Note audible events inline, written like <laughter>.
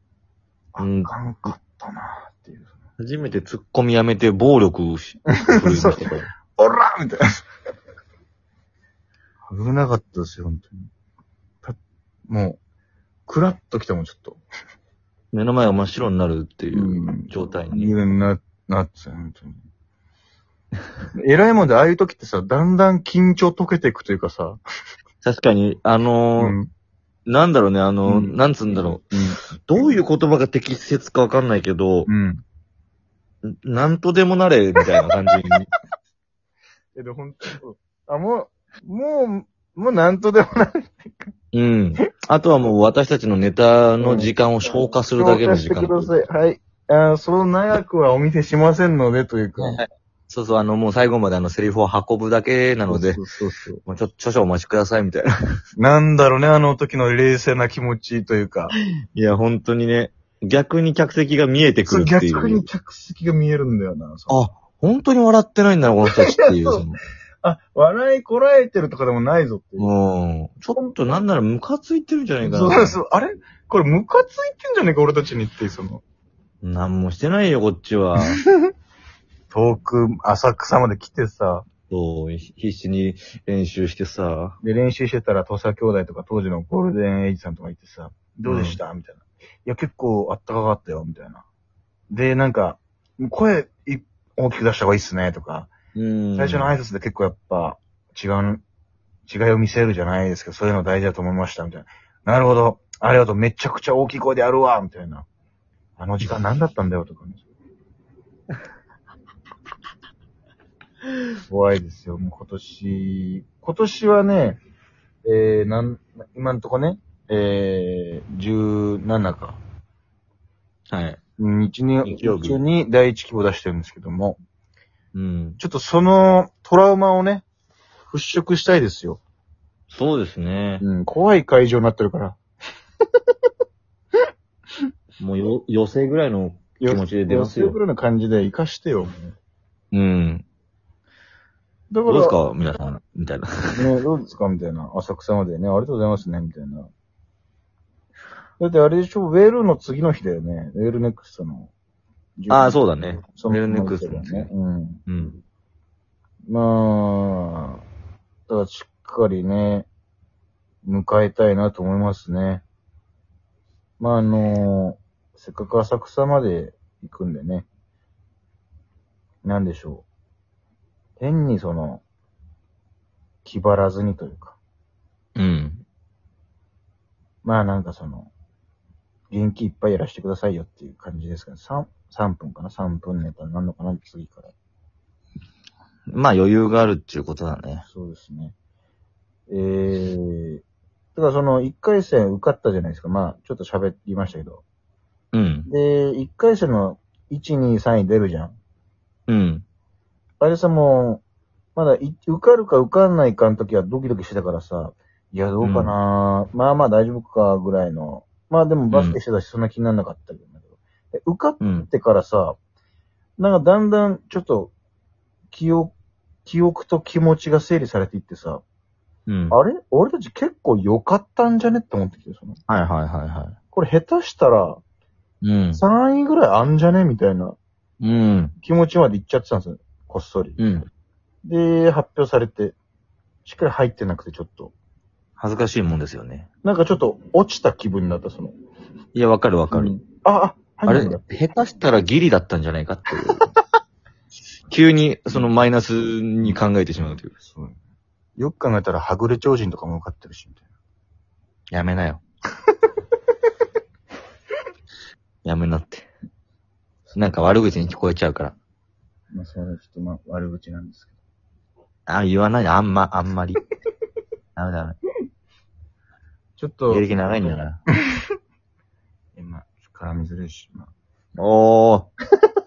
うんあかんかったなーっていう。初めて突っ込みやめて暴力をし <laughs> 振るいましたからおらみたいな。危なかったですよ、本当に。たもう、クラッときたもん、ちょっと。目の前が真っ白になるっていううん状態に。な、なってたよ、本当に。偉いもんで、ああいう時ってさ、だんだん緊張解けていくというかさ。確かに、あのー、ん。なんだろうね、あのうんー、なんつうんだろう。どういう言葉が適切かわかんないけど、うん。なんとでもなれ、みたいな感じに。え、で、本当にそうあ、もう、もう、もうなんとでもない。うん。あとはもう私たちのネタの時間を消化するだけの時間。紹介してください。はい。あーそう長くはお見せしませんので、というか。はいそうそう、あの、もう最後まであの、セリフを運ぶだけなので、そうそうそう。もうちょっと少々お待ちください、みたいな。なんだろうね、あの時の冷静な気持ちというか。 <laughs> いや、本当にね、逆に客席が見えてくるっていう。逆に客席が見えるんだよな。そのあ、本当に笑ってないんだな、この人たちってい。いうやそ <laughs> そうのあ、笑いこらえてるとかでもないぞっていう。うん。ちょっとなんならムカついてるんじゃないかそな。うそう。あれこれムカついてんじゃねえか、俺たちにっていう、その。なんもしてないよ、こっち <laughs> は。遠く、浅草まで来てさ、そう、ひ必死に練習してさ。で、練習してたら、土佐兄弟とか当時のゴールデンエイジさんとかいてさ、どうでした、みたいな。いや、結構あったかかったよ、みたいな。で、なんか、声い大きく出した方がいいっすね、とか。うん。最初の挨拶で結構やっぱ、違う、違いを見せるじゃないですけど、そういうの大事だと思いました、みたいな。なるほど。ありがとう。めちゃくちゃ大きい声でやるわ、みたいな。あの時間何だったんだよ、とか <laughs> ね。怖いですよ、もう今年。今年はね、えー、なん、今んとこね、えー、17か。はい。日に、日曜日日に第一希望出してるんですけども。うん。ちょっとそのトラウマをね、払拭したいですよ。そうですね。うん、怖い会場になってるから。もうよ、寄せぐらいの気持ちで出ます寄せよぐ。らいの感じで活かしてよ。うん。だかどうら、ですか皆さん、みたいな。ね、どうですかみたいな。浅草までね、ありがとうございますね、みたいな。だってあれでしょ、ウェールの次の日だよね。ウェールネクストの。ああ、そうだね。そのウェールネクストの次ね。うん。うん。まあ、だからしっかりね、迎えたいなと思いますね。まああのせっかく浅草まで行くんでね。なんでしょう。変にその、気張らずにというか。うん。まあなんかその、元気いっぱいやらせてくださいよっていう感じですかね。三、 3分かな ?3 分ネタになるのかな次から。まあ余裕があるっていうことだね。そうですね。えー、だからその1回戦受かったじゃないですか。まあ、ちょっと喋りましたけど。うん。で、1回戦の1、2、3位出るじゃん。うん。あれさ、もう、まだい受かるか受かんないかの時はドキドキしてたからさ、いや、どうかな、まあまあ大丈夫かぐらいの。まあでもバスケしてたし、そんな気にならなかったけど、で受かっうん。てからさ、なんかだんだんちょっと、記憶、記憶と気持ちが整理されていってさ、うん。はいあれ俺たち結構良かったんじゃねって思ってきて、その、はいはいはこれ下手したらい。うん。 3位ぐらいあんじゃねみたいなうん。気持ちまでいっちゃってたんですよ。こっそり。うん。で、発表されて、しっかり入ってなくてちょっと。恥ずかしいもんですよね。なんかちょっと落ちた気分になった、その。いや、わかるわかうる。んあ、あ、あ入れ、んな下い手したらギリだったんじゃないかっていう。 <laughs> 急に、そのマイナスに考えてしまうという。そうよく考えたら、はぐれ超人とかも受かってるし、みたいな。やめな <laughs> よ。やめなって。なんか悪口に聞こえちゃうから。まあ、それはちょっとまあ、悪口なんですけど。あ、言わないであんま、あんま <laughs> り。ダメダメ。ちょっと。芸歴長いんだから。え、まあ、絡みづらいし、まあ。おー。